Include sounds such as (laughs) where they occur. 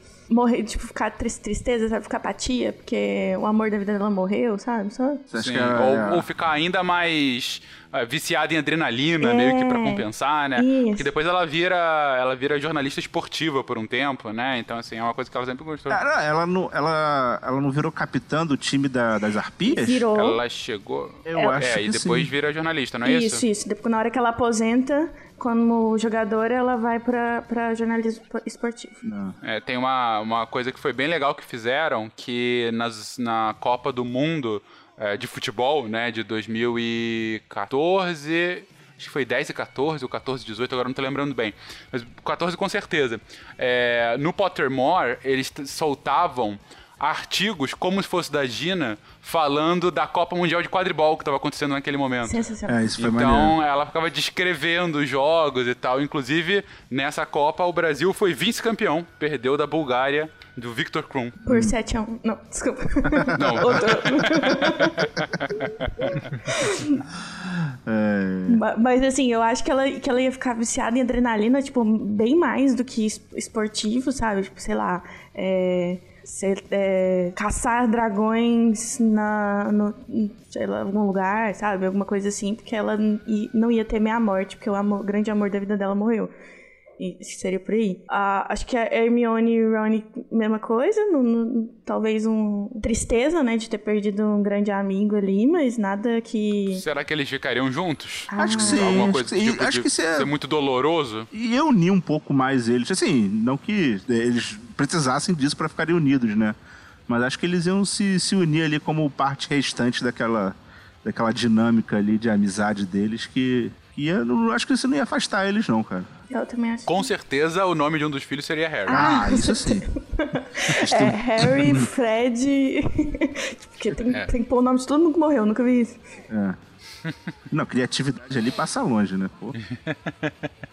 morrer, tipo, ficar tris- tristeza, sabe? Ficar apatia, porque o amor da vida dela morreu, sabe? Só... Ou, é- ou ficar ainda mais viciada em adrenalina, meio que pra compensar, né? isso. Porque depois ela vira, ela vira jornalista esportiva por um tempo, né? Então, assim, é uma coisa que ela sempre gostou. Cara, ela não, ela, ela não virou capitã do time da- das arpias? Virou. Ela chegou. Eu é, acho e que depois sim. vira jornalista, não é isso? Isso, isso. Depois, na hora que ela aposenta, como jogadora, ela vai pra, pra jornalismo esportivo. É, tem uma, uma coisa que foi bem legal que fizeram, que nas, na Copa do Mundo é, de futebol, né, de 2014, acho que foi 10 e 14 ou 14 e 18, agora não tô lembrando bem, mas 14 com certeza. É, no Pottermore, eles soltavam artigos como se fosse da Gina falando da Copa Mundial de Quadribol que estava acontecendo naquele momento. Sensacional. É, isso foi Então maneiro. ela ficava descrevendo os jogos e tal. Inclusive, nessa Copa, o Brasil foi vice-campeão. Perdeu da Bulgária, do Victor Krum. Por 7 a 1. Não, desculpa. Não. (laughs) Outro. (laughs) É, Ma- Mas assim, eu acho que ela, que ela ia ficar viciada em adrenalina, tipo, bem mais do que es- esportivo, sabe? Tipo, sei lá, é, é, caçar dragões na, no, sei lá, algum lugar, sabe? Alguma coisa assim, porque ela não ia temer a morte, porque o amor- grande amor da vida dela morreu. E acho que seria por aí. Ah, acho que a Hermione e o Ron, mesma coisa. no- no- talvez um tristeza, né, de ter perdido um grande amigo ali, mas nada que... Será que eles ficariam juntos? acho que sim. Alguma acho coisa que sim. tipo acho de que isso é- ser muito doloroso? E eu uni um pouco mais eles. Assim, não que eles precisassem disso pra ficarem unidos, né? Mas acho que eles iam se, se unir ali como parte restante daquela, daquela dinâmica ali de amizade deles que ia, não, acho que isso não ia afastar eles, não, cara. Eu também acho. Com certeza, o nome de um dos filhos seria Harry. Ah, isso sim. É Harry, Fred. (laughs) Porque tem, É. tem que pôr o nome de todo mundo que morreu, nunca vi isso. É. Não, criatividade ali passa longe, né? Pô.